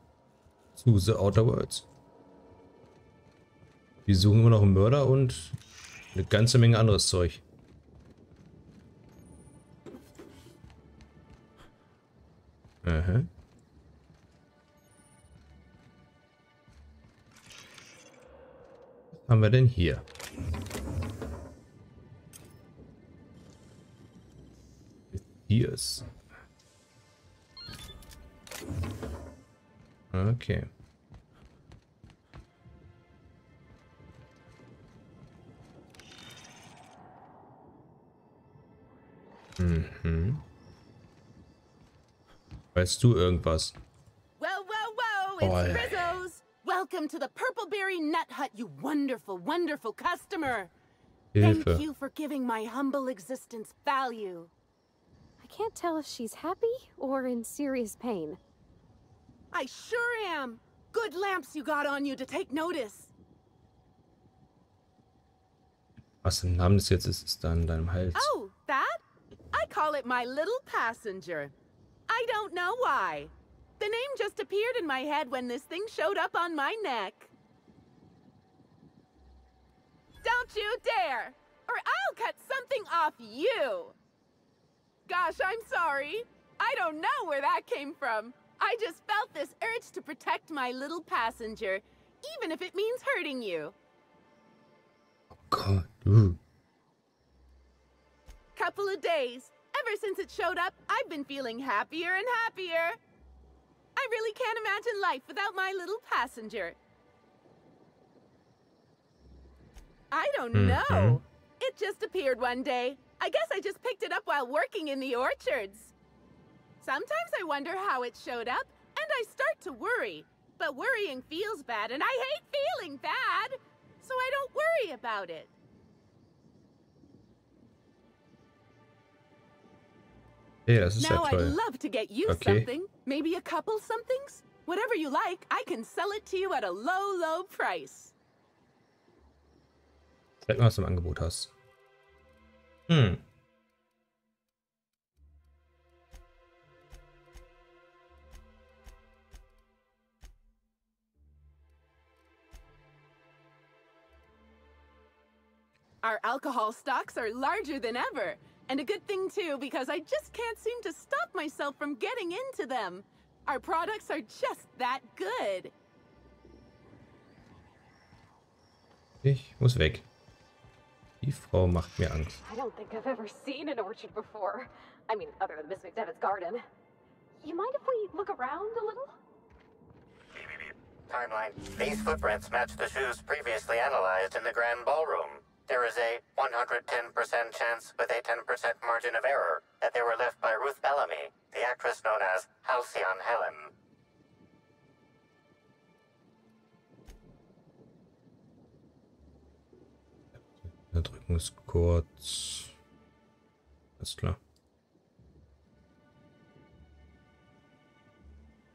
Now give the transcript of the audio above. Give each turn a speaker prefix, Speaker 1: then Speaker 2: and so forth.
Speaker 1: zu The Outer Worlds. Wir suchen immer noch einen Mörder und eine ganze Menge anderes Zeug. Aha. Was haben wir denn hier? Hier ist. Okay. Mhm. Weißt du irgendwas?
Speaker 2: Well, well, well, it's
Speaker 1: Oh.
Speaker 2: Rizzo's. Welcome to the Purpleberry Nut Hut, you wonderful, wonderful customer.
Speaker 1: Hilfe.
Speaker 2: Thank you for giving my humble existence value.
Speaker 3: I can't tell if she's happy or in serious pain.
Speaker 2: I sure am. Good lamps you got on you to take notice.
Speaker 1: Was im Namen des jetzt ist, ist an deinem Hals.
Speaker 2: Oh, that? I call it my little passenger. I don't know why. The name just appeared in my head when this thing showed up on my neck. Don't you dare, or I'll cut something off you. Gosh, I'm sorry. I don't know where that came from. I just felt this urge to protect my little passenger, even if it means hurting you.
Speaker 1: Gott. Uh.
Speaker 2: couple of days. Ever since it showed up, I've been feeling happier and happier. I really can't imagine life without my little passenger. I don't
Speaker 1: Mhm.
Speaker 2: know. It just appeared one day. I guess I just picked it up while working in the orchards. Sometimes I wonder how it showed up, and I start to worry. But worrying feels bad, and I hate feeling bad. So I don't worry about it.
Speaker 1: Das ist
Speaker 2: Now
Speaker 1: ja
Speaker 2: I'd love to get you
Speaker 1: Okay.
Speaker 2: something. Maybe a couple somethings? Whatever you like, I can sell it to you at a low, low price.
Speaker 1: Zeig mal, was du im Angebot hast. Hm.
Speaker 2: Our alcohol stocks are larger than ever. And a good thing, too, because I just can't seem to stop myself from getting into them. Our products are just that good.
Speaker 1: Ich muss weg. Die Frau macht mir Angst.
Speaker 3: I don't think I've ever seen an orchard before. I mean, other than Miss McDevitt's garden. You mind if we look around a little?
Speaker 4: Timeline. These footprints match the shoes previously analyzed in the Grand Ballroom. There is a 110% chance with a 10% margin of error that they were left by Ruth Bellamy, the actress known as Halcyon Helen.
Speaker 1: Drücken es kurz. Alles klar.